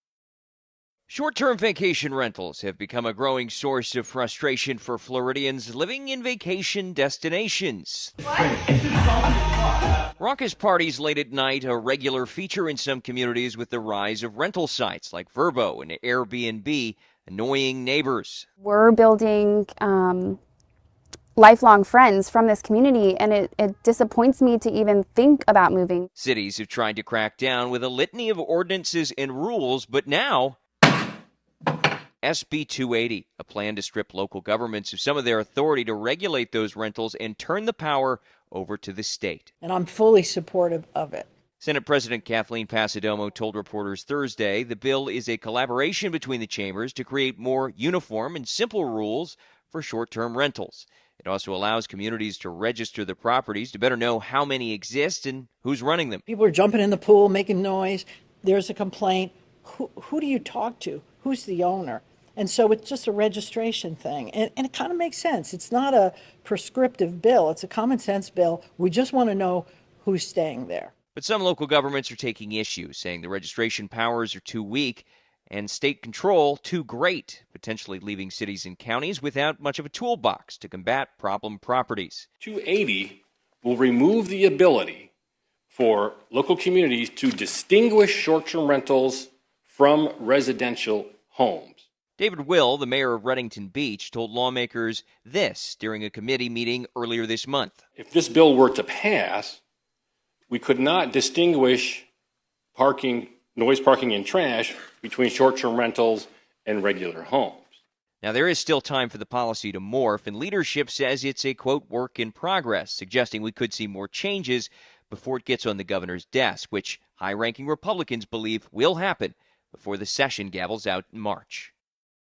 Short term vacation rentals have become a growing source of frustration for Floridians living in vacation destinations. Raucous parties late at night, a regular feature in some communities with the rise of rental sites like Vrbo and Airbnb, annoying neighbors. We're building um, lifelong friends from this community, and it, it disappoints me to even think about moving. Cities have tried to crack down with a litany of ordinances and rules, but now SB 280, a plan to strip local governments of some of their authority to regulate those rentals and turn the power over to the state. And I'm fully supportive of it. Senate President Kathleen Passidomo told reporters Thursday the bill is a collaboration between the chambers to create more uniform and simple rules for short term rentals. It also allows communities to register the properties to better know how many exist and who's running them. People are jumping in the pool, making noise. There's a complaint. Who, who do you talk to? Who's the owner? And so it's just a registration thing. And, and it kind of makes sense. It's not a prescriptive bill, it's a common sense bill. We just want to know who's staying there. But some local governments are taking issue, saying the registration powers are too weak and state control too great, potentially leaving cities and counties without much of a toolbox to combat problem properties. 280 will remove the ability for local communities to distinguish short term rentals from residential homes. David Will, the mayor of Redington Beach, told lawmakers this during a committee meeting earlier this month. If this bill were to pass, we could not distinguish parking, noise parking and trash between short-term rentals and regular homes. Now, there is still time for the policy to morph, and leadership says it's a quote work in progress, suggesting we could see more changes before it gets on the governor's desk, which high ranking Republicans believe will happen before the session gavels out in March.